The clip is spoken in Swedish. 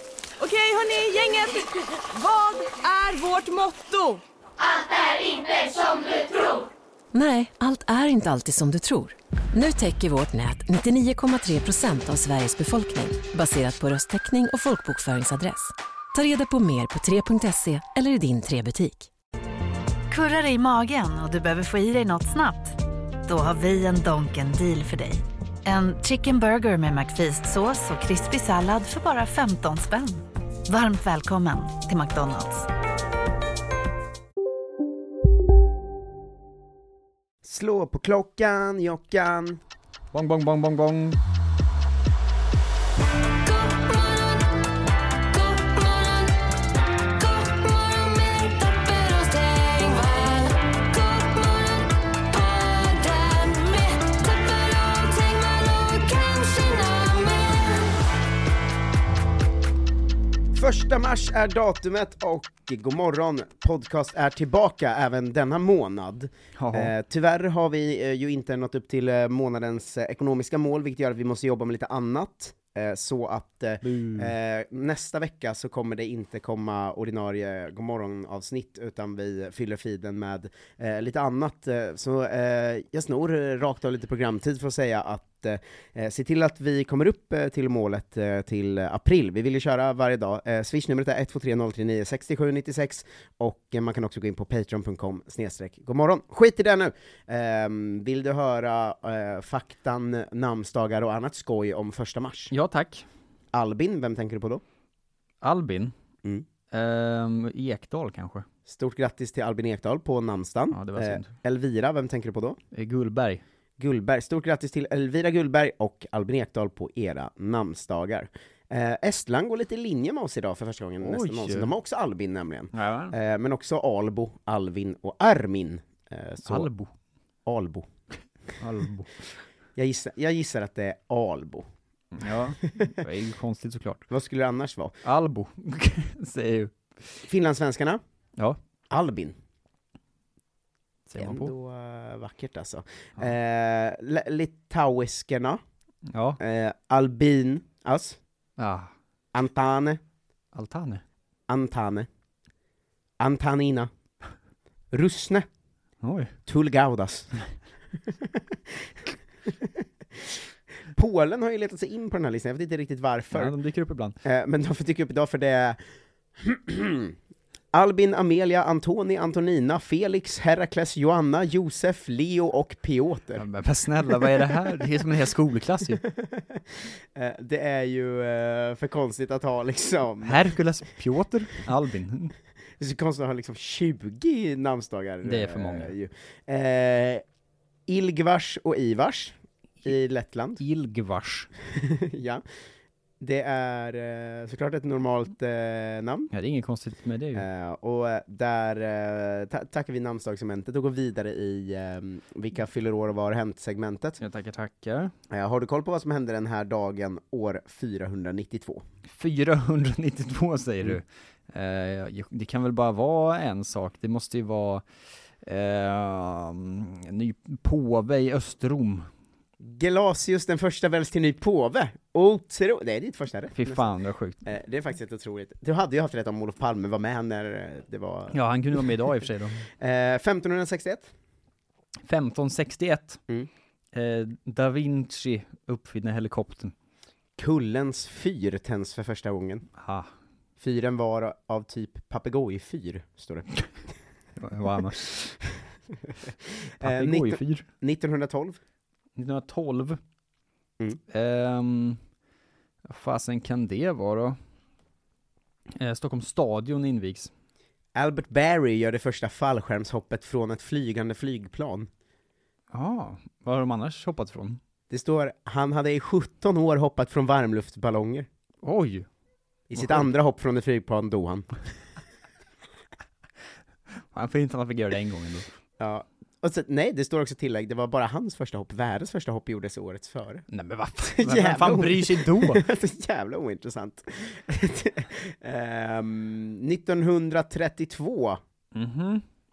Okej hörni, gänget. Vad är vårt motto? Nej, allt är inte alltid som du tror. Nu täcker vårt nät 99,3 procent av Sveriges befolkning baserat på röstteckning och folkbokföringsadress. Ta reda på mer på 3.se eller i din 3-butik. Kurrar i magen och du behöver få i dig något snabbt? Då har vi en Donken deal för dig. En chicken burger med McFeast-sås och krispig sallad för bara 15 spänn. Varmt välkommen till McDonalds. Slå på klockan, Jockan. Bong, bong, bong, bong, bong. Första mars är datumet och god morgon podcast är tillbaka även denna månad. Jaha. Eh, tyvärr har vi eh, ju inte nått upp till eh, månadens eh, ekonomiska mål, vilket gör att vi måste jobba med lite annat. Eh, så att eh, eh, nästa vecka så kommer det inte komma ordinarie godmorgon-avsnitt, utan vi fyller feeden med eh, lite annat. Eh, så eh, jag snor eh, rakt av lite programtid för att säga att eh, Eh, se till att vi kommer upp eh, till målet eh, till eh, april. Vi vill ju köra varje dag. Eh, Swishnumret är 123039 6796 och eh, man kan också gå in på patreon.com snedstreck godmorgon. Skit i det nu! Ehm, vill du höra eh, faktan, namnsdagar och annat skoj om första mars? Ja tack. Albin, vem tänker du på då? Albin. Mm. Ehm, Ekdal kanske. Stort grattis till Albin Ekdal på namnsdagen. Ja, det var Eh, synd. Elvira, vem tänker du på då? Eh, Gullberg. Gullberg. Stort grattis till Elvira Gullberg och Albin Ekdal på era namnsdagar. Eh, Estland går lite i linje med oss idag för första gången Oj. nästan någonsin. De har också Albin nämligen. Ja. Eh, men också Albo, Alvin och Armin. Eh, så Albo. Albo. Albo. Jag gissar, jag gissar att det är Albo. Ja, det är ju konstigt såklart. Vad skulle det annars vara? Albo, säger ju. Finlandssvenskarna? Ja, Albin. säger man på. Ändå eh, vackert alltså. Eh, li- litauiskerna? Ja, Eh, Albin. As. ah, Antane. Altane. Antane, Antanina, Rusne, Oj. Tulgaudas. Polen har ju letat sig in på den här listan, jag vet inte riktigt varför. Ja, de dyker upp ibland. Eh, Men de får dyka upp idag för det är Albin, Amelia, Antoni, Antonina, Felix, Herakles, Joanna, Josef, Leo och Piotr. Ja, men, men snälla, vad är det här? Det är som en hel skolklass ju. Eh, Det är ju eh, för konstigt att ha liksom, Herkules, Piotr, Albin. det är så konstigt att ha liksom 20 namnsdagar. Det är för eh, många. ju. Eh, Ilgvars och Ivars i Lettland. Ilgvars. ja. Det är eh, såklart ett normalt eh, namn. Ja, det är inget konstigt med det ju. Eh, och eh, där eh, ta- tackar vi namnsdagssegmentet och går vidare i ehm, vilka fyller år och vad har hänt-segmentet. Jag tackar, tackar. Eh, har du koll på vad som hände den här dagen år 492? 492 säger du. Eh, jag- det kan väl bara vara en sak, det måste ju vara eh, en ny påve i Östrom. Gelasius den första väljs till ny påve! Otro... Det är ditt första rätt. Fy fan vad sjukt. Eh, det är faktiskt helt otroligt. Du hade ju haft rätt om Olof Palme var med när eh, det var... Ja, han kunde vara med idag i och för sig då. Eh, 1561? 1561. Mm. Eh, da Vinci uppfinner helikoptern. Kullens fyr tänds för första gången. Ha, Fyren var av typ papegojfyr, står det. vad annars? Eh, 19- Papegojfyr. 1912, 1912. Mm. Ehm, vad fasen kan det vara då? Eh, Stockholms stadion invigs. Albert Barry gör det första fallskärmshoppet från ett flygande flygplan. Ja, vad har de annars hoppat från? Det står, han hade i 17 år hoppat från varmluftballonger. Oj! I Vad sitt skönt. andra hopp från ett flygplan dog han. Han får inte att han fick göra det en gång ändå. Ja. Och Och så, nej, det står också tillägg, det var bara hans första hopp, världens första hopp gjordes året före. Nej men vad Jävla Vem fan bryr sig då? så jävla ointressant. Ehm, 1932. Mhm.